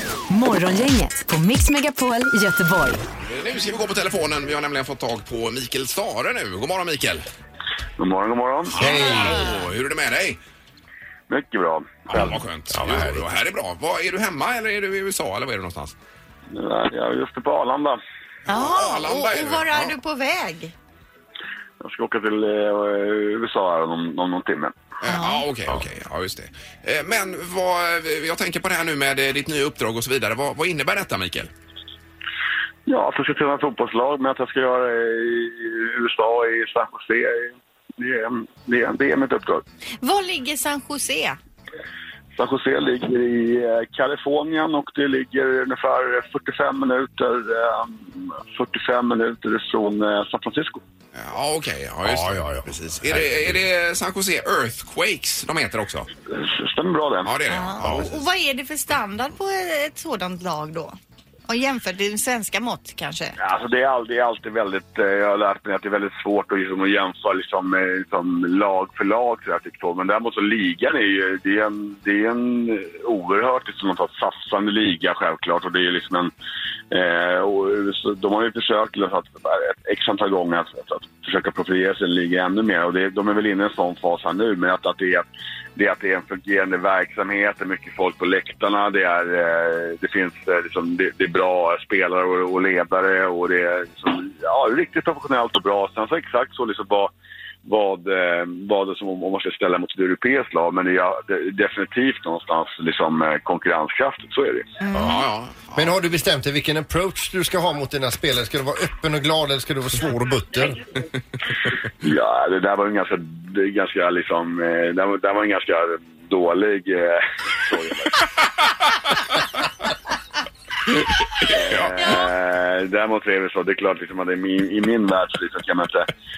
Morgongänget på Mix Megapol Göteborg. Eh, Nu ska vi gå på telefonen. Vi har nämligen fått tag på Mikael Stare nu. God morgon Mikael. God morgon, god morgon. Hallå, hur är det med dig? Mycket bra. Ja, vad skönt. Ja, här, är- här är bra. Vad, är du hemma eller är du i USA eller var är du någonstans? Ja, Jag är just på Arlanda. Ja, Arlanda och, är och det. var Ja. är du på väg? Jag ska åka till eh, USA här om, om någon timme. Eh, Ja, okej, okej. Ja, just det. Eh, Men vad, jag tänker på det här nu med eh, ditt nya uppdrag och så vidare. Vad, vad innebär detta Mikael? Ja, att jag ska träna fotbollslag, men att jag ska göra det i USA, i San Jose. Det är, det är, det är mitt uppdrag. Var ligger San Jose? San Jose ligger i eh, Kalifornien och det ligger ungefär 45 minuter, eh, 45 minuter från eh, San Francisco. Eh, Ja, okej. Ja, just Ja, det. ja, ja. Precis. Är det, är det San Jose Earthquakes de heter också? Stämmer bra det. Ja, det är det. Ja, och, och vad är det för standard på ett sådant lag då? Och jämfört med svenska mått kanske? Ja, Alltså det är, all, det är alltid väldigt, eh, jag har lärt mig att det är väldigt svårt att, liksom, att jämföra liksom, eh, liksom, lag för lag. Så där, typ, så. Men däremot så ligan är ju, det är en, det är en oerhört liksom, något slags satsande liga självklart. Och det är liksom en, eh, och, så, de har ju försökt liksom, att, ett x antal gånger att, att, att försöka profilera sin liga ännu mer. Och det, de är väl inne i en sån fas här nu. Men att, att det är det är att det är en fungerande verksamhet, det är mycket folk på läktarna, det, är, eh, det finns eh, liksom, det, det är bra spelare och, och ledare och det är liksom, ja, riktigt professionellt och bra. Sen så exakt så liksom vad, vad, eh, vad det som om om man ska ställa mot ett europeiskt lag, men det är ja, de- definitivt någonstans liksom eh, konkurrenskraftigt, så är det. Ja, ja. Men har du bestämt dig vilken approach du ska ha mot dina spelare? Ska du vara öppen och glad eller ska du vara svår och butter? Ja, det där var en ganska, det är ganska liksom, eh, det där var, det där var en ganska dålig eh, fråga. Eh, Däremot är det så, det är klart liksom, att det är min, i min värld så liksom, kan man inte...